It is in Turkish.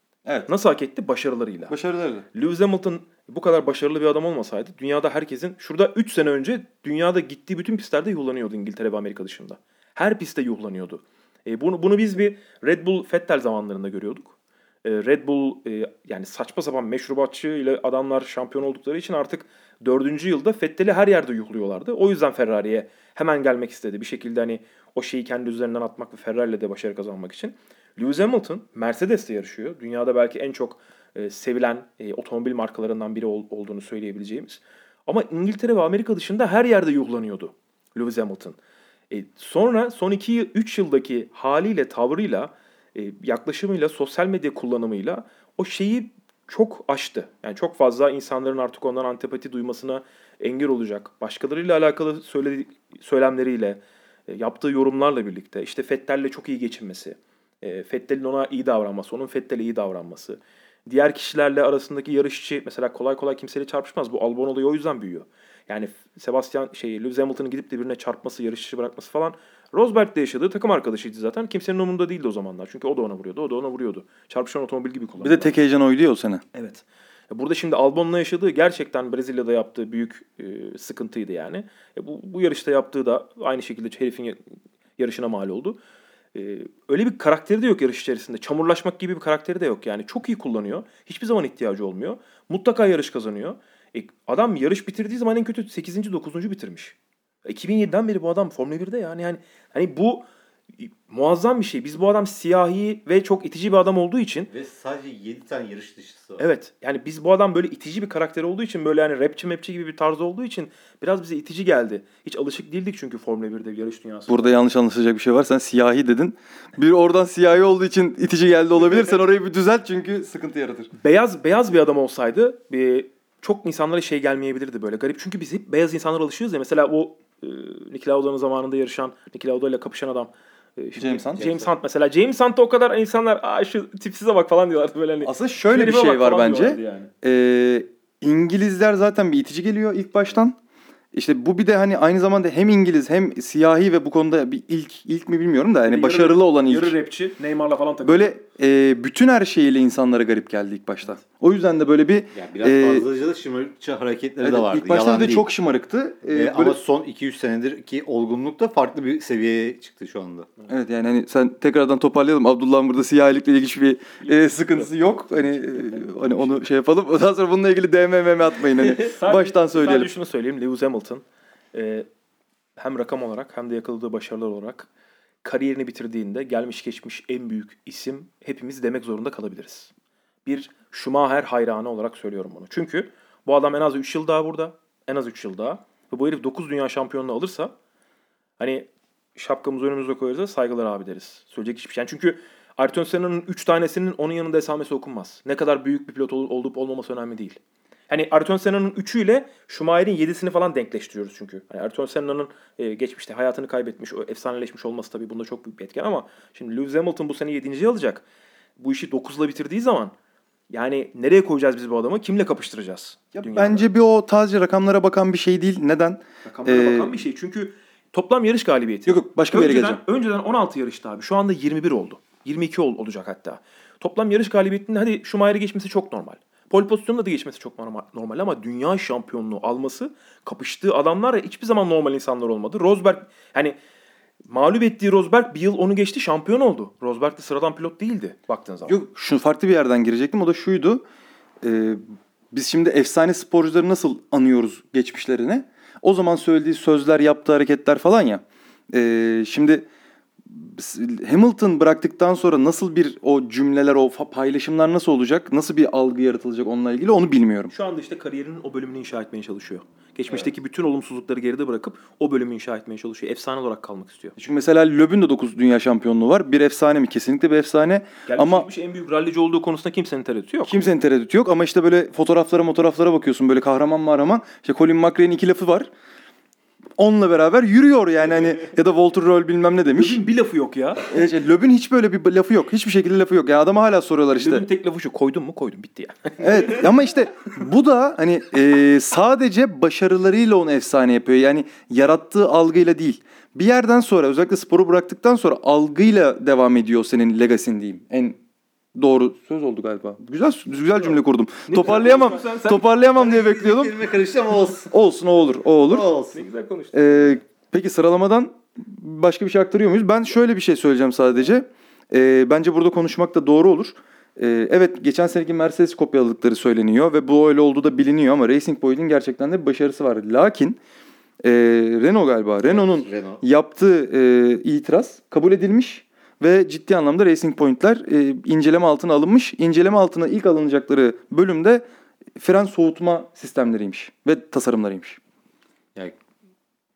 evet. Nasıl hak etti? Başarılarıyla. Başarılarla. Lewis Hamilton bu kadar başarılı bir adam olmasaydı dünyada herkesin şurada 3 sene önce dünyada gittiği bütün pistlerde yuhlanıyordu İngiltere ve Amerika dışında. Her pistte yuhlanıyordu. E, bunu bunu biz bir Red Bull Vettel zamanlarında görüyorduk. E, Red Bull e, yani saçma sapan meşrubatçı ile adamlar şampiyon oldukları için artık dördüncü yılda Vettel'i her yerde yuhluyorlardı. O yüzden Ferrari'ye hemen gelmek istedi. Bir şekilde hani o şeyi kendi üzerinden atmak ve Ferrari'yle de başarı kazanmak için. Lewis Hamilton Mercedes'te yarışıyor. Dünyada belki en çok e, sevilen e, otomobil markalarından biri ol- olduğunu söyleyebileceğimiz. Ama İngiltere ve Amerika dışında her yerde yuhlanıyordu Lewis Hamilton. E, sonra son 2-3 yıldaki haliyle, tavrıyla, e, yaklaşımıyla, sosyal medya kullanımıyla o şeyi çok aştı. Yani çok fazla insanların artık ondan antipati duymasına engel olacak. Başkalarıyla alakalı söyledi, söylemleriyle, e, yaptığı yorumlarla birlikte işte Fettel'le çok iyi geçinmesi, e, Fettel'in ona iyi davranması, onun Fettel'e iyi davranması, diğer kişilerle arasındaki yarışçı mesela kolay kolay kimseyle çarpışmaz. Bu Albon olayı o yüzden büyüyor. Yani Sebastian şey Lewis Hamilton'ın gidip de birine çarpması, yarışçı bırakması falan Rosberg'de yaşadığı takım arkadaşıydı zaten. Kimsenin umurunda değildi o zamanlar. Çünkü o da ona vuruyordu, o da ona vuruyordu. Çarpışan otomobil gibi Bir kullanıyordu. de tek heyecan oydu ya o sene. Evet. Burada şimdi Albon'la yaşadığı gerçekten Brezilya'da yaptığı büyük e, sıkıntıydı yani. E, bu, bu yarışta yaptığı da aynı şekilde herifin ya- yarışına mal oldu. E, öyle bir karakteri de yok yarış içerisinde. Çamurlaşmak gibi bir karakteri de yok yani. Çok iyi kullanıyor. Hiçbir zaman ihtiyacı olmuyor. Mutlaka yarış kazanıyor. E, adam yarış bitirdiği zaman en kötü 8. 9. bitirmiş. E, 2007'den beri bu adam Formula 1'de yani. yani hani bu e, muazzam bir şey. Biz bu adam siyahi ve çok itici bir adam olduğu için Ve sadece 7 tane yarış dışısı var. Evet. Yani biz bu adam böyle itici bir karakter olduğu için böyle hani rapçi mepçi gibi bir tarz olduğu için biraz bize itici geldi. Hiç alışık değildik çünkü Formula 1'de bir yarış dünyası. Burada yanlış anlaşılacak bir şey var. Sen siyahi dedin. Bir oradan siyahi olduğu için itici geldi olabilir. Sen orayı bir düzelt çünkü sıkıntı yaratır. Beyaz beyaz bir adam olsaydı bir çok insanlara şey gelmeyebilirdi böyle garip. Çünkü biz hep beyaz insanlara alışıyoruz ya. Mesela o e, Niki Lauda'nın zamanında yarışan, Niki Lauda ile kapışan adam. e, şimdi James Hunt. James Hunt mesela. James Hunt'ta o kadar insanlar Aa, şu tipsize bak falan diyorlardı böyle hani. Aslında şöyle bir şey var bence. Yani. Ee, İngilizler zaten bir itici geliyor ilk baştan. İşte bu bir de hani aynı zamanda hem İngiliz hem siyahi ve bu konuda bir ilk ilk mi bilmiyorum da hani Yarı- başarılı olan ilk. Yarı rapçi, Neymar'la falan takılıyor. Böyle e, bütün her şeyiyle insanlara garip geldi ilk başta. O yüzden de böyle bir Yani biraz e, fazlaca da şımarıkçı hareketleri evet, de vardı. ilk başta değil. çok şımarıktı. Ee, Ee, böyle- Ama son 2-3 senedir ki olgunluk da farklı bir seviyeye çıktı şu anda. Evet yani hani sen tekrardan toparlayalım. Abdullah'ın burada siyahilikle ilgili hiçbir e, sıkıntısı yok. Hani e, hani onu şey yapalım. Ondan sonra bununla ilgili DMM atmayın hani. Sadece- baştan söyleyelim. Sadece şunu söyleyeyim. Lewis Hamilton e, hem rakam olarak hem de yakaladığı başarılar olarak kariyerini bitirdiğinde gelmiş geçmiş en büyük isim hepimiz demek zorunda kalabiliriz. Bir Schumacher hayranı olarak söylüyorum bunu. Çünkü bu adam en az 3 yıl daha burada. En az 3 yıl daha. Ve bu herif 9 dünya şampiyonluğu alırsa hani şapkamızı önümüze koyarız da saygılar abi deriz. Söyleyecek hiçbir şey. Yani çünkü Ayrton Senna'nın 3 tanesinin onun yanında esamesi okunmaz. Ne kadar büyük bir pilot ol- olup olmaması önemli değil. Hani Ayrton Senna'nın 3'üyle Schumacher'in 7'sini falan denkleştiriyoruz çünkü. Hani Ayrton Senna'nın e, geçmişte hayatını kaybetmiş, o efsaneleşmiş olması tabii bunda çok büyük bir etken ama şimdi Lewis Hamilton bu sene 7. alacak. Bu işi 9'la bitirdiği zaman yani nereye koyacağız biz bu adamı? Kimle kapıştıracağız? Ya dünyada? bence bir o taze rakamlara bakan bir şey değil. Neden? Rakamlara Ee, bakan bir şey. Çünkü toplam yarış galibiyeti. Yok yok başka bir yere geleceğim. önceden 16 yarıştı abi. Şu anda 21 oldu. 22 ol, olacak hatta. Toplam yarış galibiyetinde hadi Schumacher'i geçmesi çok normal. Pole pozisyonunda da geçmesi çok normal, normal ama dünya şampiyonluğu alması kapıştığı adamlar hiçbir zaman normal insanlar olmadı. Rosberg hani mağlup ettiği Rosberg bir yıl onu geçti şampiyon oldu. Rosberg de sıradan pilot değildi baktığın zaman. Yok şu farklı bir yerden girecektim. O da şuydu. Ee, biz şimdi efsane sporcuları nasıl anıyoruz geçmişlerine? O zaman söylediği sözler, yaptığı hareketler falan ya. Ee, şimdi Hamilton bıraktıktan sonra nasıl bir o cümleler, o paylaşımlar nasıl olacak? Nasıl bir algı yaratılacak onunla ilgili onu bilmiyorum. Şu anda işte kariyerinin o bölümünü inşa etmeye çalışıyor. Geçmişteki bütün olumsuzlukları geride bırakıp o bölümü inşa etmeye çalışıyor. Efsane olarak kalmak istiyor. Çünkü mesela Löb'ün de 9 dünya şampiyonluğu var. Bir efsane mi? Kesinlikle bir efsane. Gelmiş Ama geçmiş en büyük rallici olduğu konusunda kimsenin tereddütü yok. kimsenin tereddütü yok. Ama işte böyle fotoğraflara fotoğraflara bakıyorsun. Böyle kahraman mahraman. İşte Colin McRae'nin iki lafı var. Onunla beraber yürüyor yani hani ya da Walter Roll bilmem ne demiş. Löb'ün bir lafı yok ya. Evet, şey, Löb'ün hiç böyle bir lafı yok. Hiçbir şekilde lafı yok. Yani adama hala soruyorlar işte. Löb'ün tek lafı şu koydun mu koydum bitti ya. Evet ama işte bu da hani e, sadece başarılarıyla onu efsane yapıyor. Yani yarattığı algıyla değil. Bir yerden sonra özellikle sporu bıraktıktan sonra algıyla devam ediyor senin legasin diyeyim. En doğru söz oldu galiba. Güzel güzel cümle kurdum. Ne toparlayamam. konuştun sen. Toparlayamam diye bekliyordum. Kelime karıştı ama olsun. Olsun o olur. O olur. olsun. ne güzel konuştun. Ee, peki sıralamadan başka bir şey aktarıyor muyuz? Ben şöyle bir şey söyleyeceğim sadece. Ee, bence burada konuşmak da doğru olur. Ee, evet geçen seneki Mercedes kopyaladıkları söyleniyor ve bu öyle olduğu da biliniyor ama Racing Point'in gerçekten de bir başarısı var. Lakin e, Renault galiba Renault'un Renault. yaptığı e, itiraz kabul edilmiş ve ciddi anlamda Racing Point'ler e, inceleme altına alınmış. İnceleme altına ilk alınacakları bölümde fren soğutma sistemleriymiş ve tasarımlarıymış. Yani